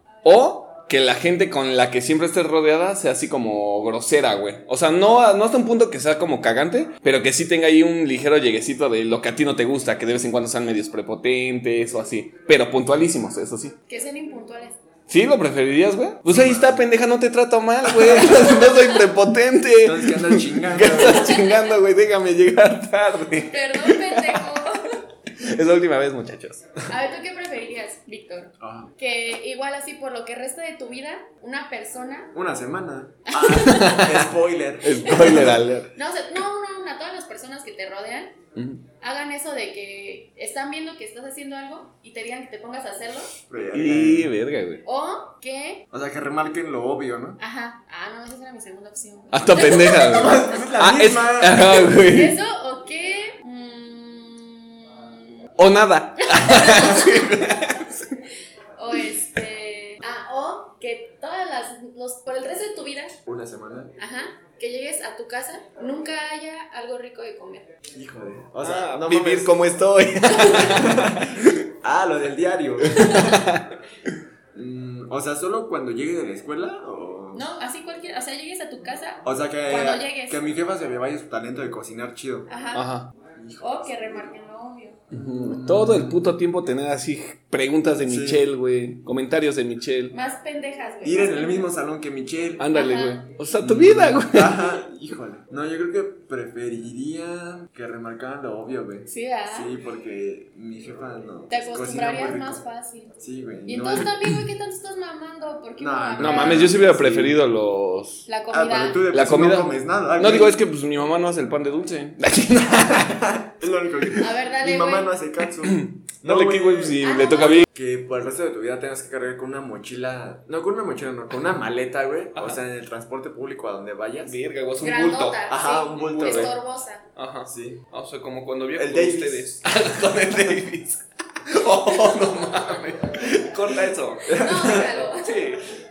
o que la gente con la que siempre estés rodeada sea así como grosera, güey. O sea, no, no hasta un punto que sea como cagante, pero que sí tenga ahí un ligero lleguecito de lo que a ti no te gusta, que de vez en cuando sean medios prepotentes o así, pero puntualísimos, eso sí. Que sean impuntuales. ¿Sí? ¿Lo preferirías, güey? Pues ahí está, pendeja, no te trato mal, güey. No soy prepotente. Entonces, ¿qué andas chingando? ¿Qué estás chingando, güey? Déjame llegar tarde. Perdón, pendejo. Es la última vez, muchachos. A ver, ¿tú qué preferirías, Víctor? Ah, Que igual así, por lo que resta de tu vida, una persona una semana. Ah, spoiler. Spoiler alert. No, o sea, no, no, no, a todas las personas que te rodean Ujú. hagan eso de que están viendo que estás haciendo algo y te digan que te pongas a hacerlo. Y verga, güey. O que, O sea, que remarquen lo obvio, ¿no? ajá, ah, no, esa era mi segunda opción. güey. Hasta pendeja, güey. Es la Ah, es. misma. Ajá, güey. Eso o que... mm, O nada. o este... Ah, o que todas las... los- por el resto de tu vida, Una semana. ajá, que llegues a tu casa, nunca haya algo rico de comer. Hijo de. O sea, Ah, no vivir mames. como estoy. Ah, lo del diario. Mm, o sea, solo cuando llegue de la escuela o. No, así cualquier... O sea, llegues a tu casa, O sea, que. Cuando llegues. Ah, Que a mi jefa se le vaya su talento de cocinar chido. ajá, Ajá. o que remarquen lo obvio. Ujú. Todo el puto tiempo tener así preguntas de Sí. Michelle, güey. Comentarios de Michelle. Más pendejas, güey. Ir en más el pendejas. mismo salón que Michelle. Mm, Ándale, Ajá. güey. O sea, tu vida, güey. Ajá, híjole. No, yo creo que preferiría que remarcaran lo obvio, güey. Sí, ¿verdad? Sí, porque mi jefa no. Ah. pues, Te cocina muy acostumbrarías rico. más fácil. Sí, güey. Y no entonces hay- también, güey, ¿qué tanto estás mamando? ¿Por qué No, mamar? No mames, yo sí hubiera preferido los. La Ah, comida. pero tú de La por sí comida. No comes nada. No digo, es que pues mi mamá no hace el pan de dulce. Es lo único que. A ver, dale, Mi mamá güey. no hace caso. no le pues, qué, güey, si Ah, le no, toca bien. Que por el resto de tu vida tengas que cargar con una mochila. No, con una mochila, no, con una maleta, güey. O Ajá. sea, en el transporte público a donde vayas. Verga, güey, es un bulto. Grandota. Ajá, sí, un bulto, güey. Estorbosa. Ajá. Sí. O sea, como cuando viajo El con Davis. ustedes. Con el Davis. Oh, no mames. Corta eso. No, déjalo. Sí.